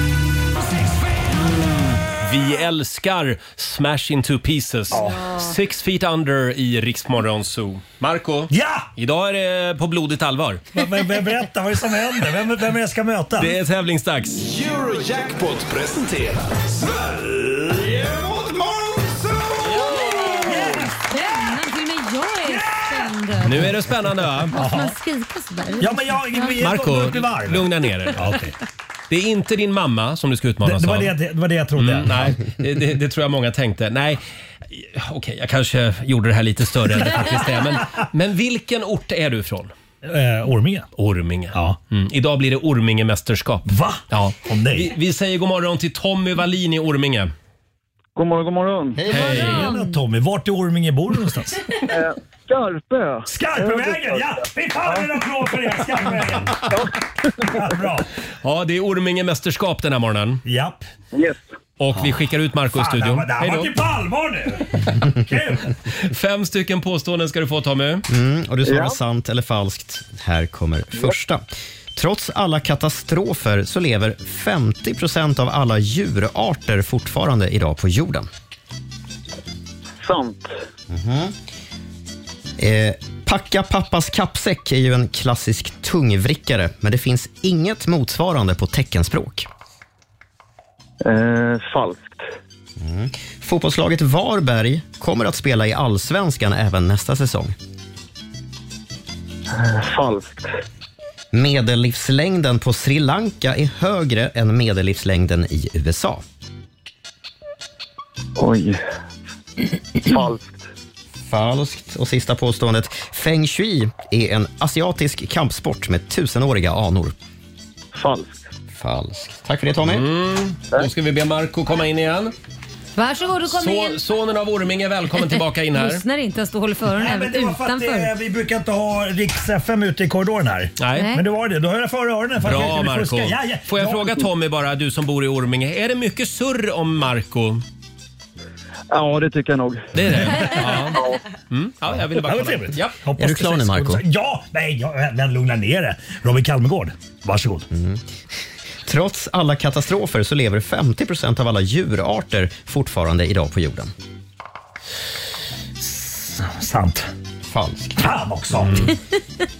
Vi älskar Smash Into Pieces. Six feet under i Rix Morgonzoo. Marco, Ja! idag är det på blodigt allvar. Men, men, men, berätta, vad är det som händer? Vem, vem är det jag ska möta? Det är tävlingsdags. Eurojackpot presenterar Sverige mot Spännande, till och med jag är spänd. Nu är det spännande va? Måste man skrika sådär? Ja, men jag- jag- jag- Marco, går upp i varv. lugna ner dig. Det är inte din mamma som du ska utmanas Det, det, var av. det, det var det jag trodde. Mm, nej, det, det, det tror jag många tänkte. Nej, okej, jag kanske gjorde det här lite större än det faktiskt är. Men, men vilken ort är du ifrån? Eh, Orminge. Orminge. Ja. Mm. Idag blir det Orminge-mästerskap. Va? Ja. nej. Vi, vi säger god morgon till Tommy Wallin i Orminge. God morgon, god morgon. Hej. Tjena Tommy, vart i Orminge bor du någonstans? Skarpö. Skarpevägen! Ja, fy fan vad en applåd för det! Skarpevägen! Ja, det är Orminge-mästerskap den här morgonen. Japp. Yes. Och vi skickar ut Marco ur Fan, studion. det här var- det här Hej var typ- då. ju på allvar nu! Fem stycken påståenden ska du få Tommy. Mm, och du svarar Ja. sant eller falskt. Här kommer första. Trots alla katastrofer så lever 50 procent av alla djurarter fortfarande idag på jorden. Sant. Mhm. Eh, packa pappas kappsäck är ju en klassisk tungvrickare, men det finns inget motsvarande på teckenspråk. Eh, falskt. Mm. Fotbollslaget Varberg kommer att spela i allsvenskan även nästa säsong. Falskt. Medellivslängden på Sri Lanka är högre än medellivslängden i USA. Oj. Falskt. Falskt. Och sista påståendet. Feng shui är en asiatisk kampsport med tusenåriga anor. Falskt. Falskt. Tack för det Tommy. Mm. Då ska vi be Marco komma in igen. Varsågod och kom Så, in. sonen av Orminge, välkommen tillbaka in här. Lyssnar inte, jag står och håller för öronen Nej, men även det var för att utanför. eh, vi brukar inte ha riks FM ute i korridoren här. Nej. Men det var det. Då höll jag för öronen för att jag Bra inte bli Marco. fuskad. Ja, ja. Får jag Ja. fråga Tommy bara, du som bor i Orminge. Är det mycket surr om Marco? Ja, det tycker jag nog. Det är det? Ja. Mm. ja jag ville bara Ja, vad kolla. trevligt. Ja. Hoppas det ses. Ja! Nej, jag, men lugna ner dig. Robin Kalmegård, varsågod. Mm. Trots alla katastrofer så lever 50 procent av alla djurarter fortfarande idag på jorden. Sant. Falskt. Fan också! Mm.